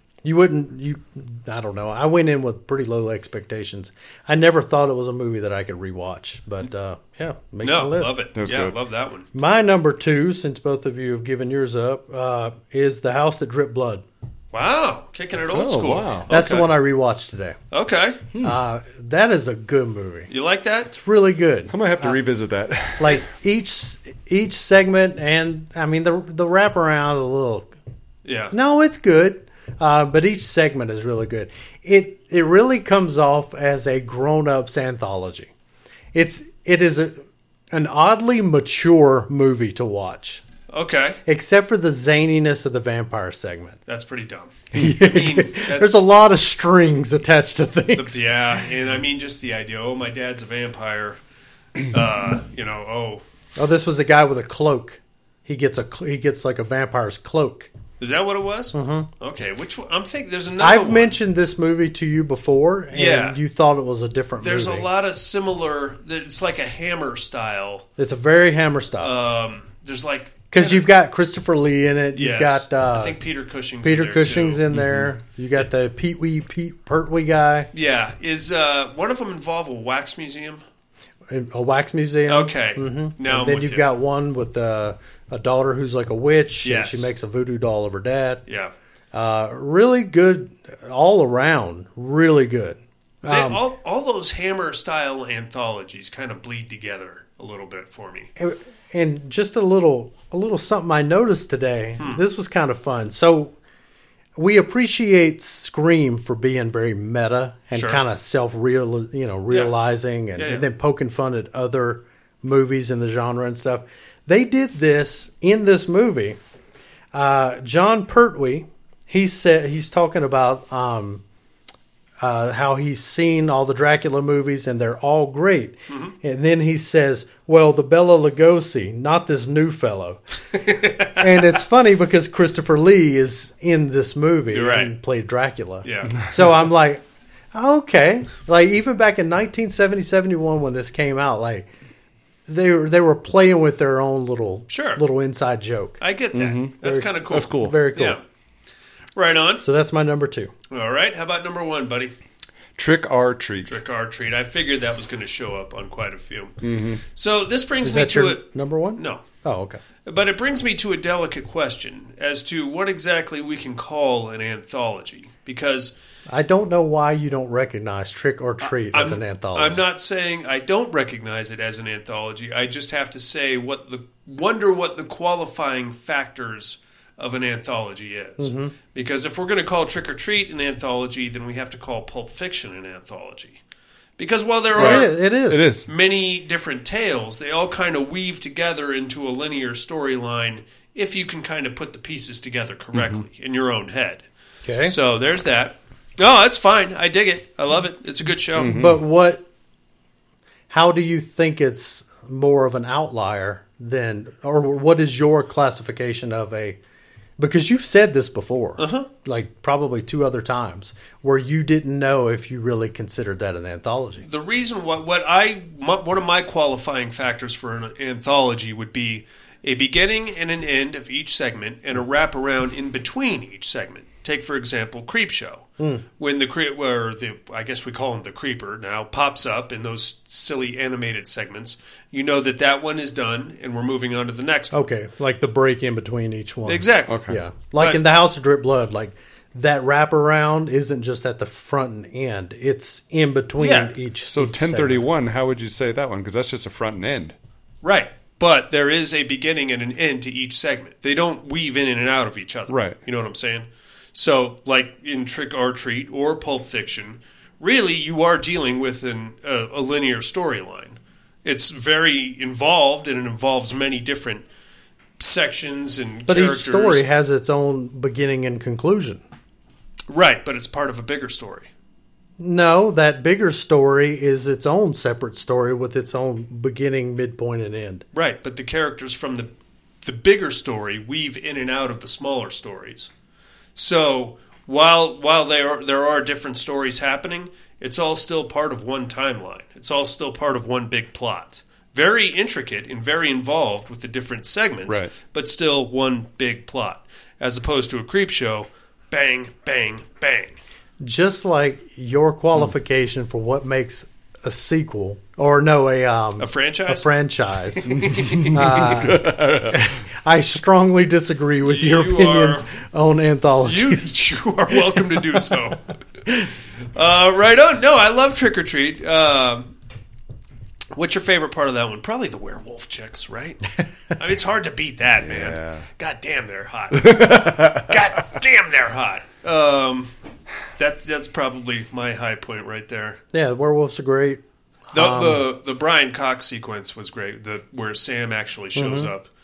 You wouldn't you I don't know. I went in with pretty low expectations. I never thought it was a movie that I could rewatch, but uh yeah, makes no, my list. love it. yeah, love that one. My number 2 since both of you have given yours up uh is The House That Dripped Blood. Wow, kicking it old Oh, school. That's Okay. the one I rewatched today. Okay. Uh that is a good movie. You like that? It's really good. I'm gonna have to revisit that. Like each each segment and I mean the the wraparound a little Yeah. No, it's good, uh, but each segment is really good. It it really comes off as a grown ups anthology. It's it is a, an oddly mature movie to watch, Okay. except for the zaniness of the vampire segment. That's pretty dumb. There's a lot of strings attached to things. The- yeah, and I mean just the idea. Oh, my dad's a vampire. Uh, you know. Oh, Oh, this was a guy with a cloak. He gets a cl- he gets like a vampire's cloak. is that what it was? Mhm. Okay, which one? I'm thinking there's another. I've one. mentioned this movie to you before, and Yeah. you thought it was a different There's movie. a lot of similar. It's like a hammer style. it's a very Hammer style. Um, there's like Because you've got Christopher Lee in it. You've Yes. got uh, I think Peter Cushing's Peter in there, Cushing's too. Mm-hmm. in there. You got the Pete Wee Pete Pertwee guy yeah. Is uh, one of them involve a wax museum? in a wax museum. Okay. hmm Now I'm and then with you've you. got one with uh, a daughter who's like a witch. Yes. And she makes a voodoo doll of her dad. Yeah. Uh, really good all around. Really good. They, Um, all all those hammer style anthologies kind of bleed together a little bit for me. And- and just a little a little something I noticed today. Hmm. This was kind of fun. So we appreciate Scream for being very meta and Sure. kind of self real you know realizing and, Yeah, yeah. and then poking fun at other movies in the genre and stuff. They did this in this movie. Uh, John Pertwee, he said he's talking about um, uh, how he's seen all the Dracula movies and they're all great. Mm-hmm. And then he says, "Well, the Bella Lugosi, not this new fellow." and it's funny because Christopher Lee is in this movie You're right. and played Dracula. Yeah. So I'm like, okay, like even back in 1970, 71 when this came out, like they were they were playing with their own little Sure. little inside joke. I get that. That's Mm-hmm. Very- kind of cool. Very cool. Yeah. Right on. So that's my number two. All right. How about number one, buddy? Trick or treat. Trick or treat. I figured that was going to show up on quite a few. Mhm. So this brings Mm-hmm. Is me that to your it. number one? No. Oh, okay. But it brings me to a delicate question as to what exactly we can call an anthology. Because I don't know why you don't recognize Trick or Treat as an anthology. I'm not saying I don't recognize it as an anthology. I just have to say what the wonder what the qualifying factors of an anthology is. Mhm. Because if we're going to call Trick or Treat an anthology, then we have to call Pulp Fiction an anthology. Because while there It are is- it is. It is. many different tales, they all kind of weave together into a linear storyline if you can kind of put the pieces together correctly in your own head. Okay. So there's that. No, that's fine. I dig it. I love it. It's a good show. But what? How do you think it's more of an outlier than, or what is your classification of a? Because you've said this before, Uh-huh. like probably two other times, where you didn't know if you really considered that an anthology. the reason what what I my, one of my qualifying factors for an anthology would be a beginning and an end of each segment and a wraparound in between each segment. Take for example, Creepshow. Mm. When the cre- where the I guess we call him the creeper now pops up in those silly animated segments, you know that that one is done and we're moving on to the next. one. Oh. Okay, like the break in between each one. Exactly. Okay. Yeah, like in the House of Drip Blood, like that wraparound isn't just at the front and end; it's in between each. So each ten thirty one. How would you say that one? Because that's just a front and end. Right. But there is a beginning and an end to each segment. They don't weave in and out of each other. Right. You know what I'm saying? So, like in Trick or Treat or Pulp Fiction, really you are dealing with an, a, a linear storyline. It's very involved and it involves many different sections and But each characters. story has its own beginning and conclusion. Right, but it's part of a bigger story. No, that bigger story is its own separate story with its own beginning, midpoint, and end. Right, but the characters from the the bigger story weave in and out of the smaller stories. So while while there are, there are different stories happening, it's all still part of one timeline. It's all still part of one big plot. Very intricate and very involved with the different segments, Right. but still one big plot. As opposed to a creep show, bang, bang, bang. Just like your qualification for what makes a sequel or no a um, A franchise? a franchise. Uh, I strongly disagree with your You opinions on You, anthologies. you are welcome to do so. Uh, right on. No, I love Trick or Treat. Um, what's your favorite part of that one? Probably the werewolf chicks, right? I mean, it's hard to beat that, man. God damn, they're hot. God damn, they're hot. Um, that's that's probably my high point right there. yeah, the werewolves are great. The Um, the, the Brian Cox sequence was great. The where Sam actually shows Mhm. up.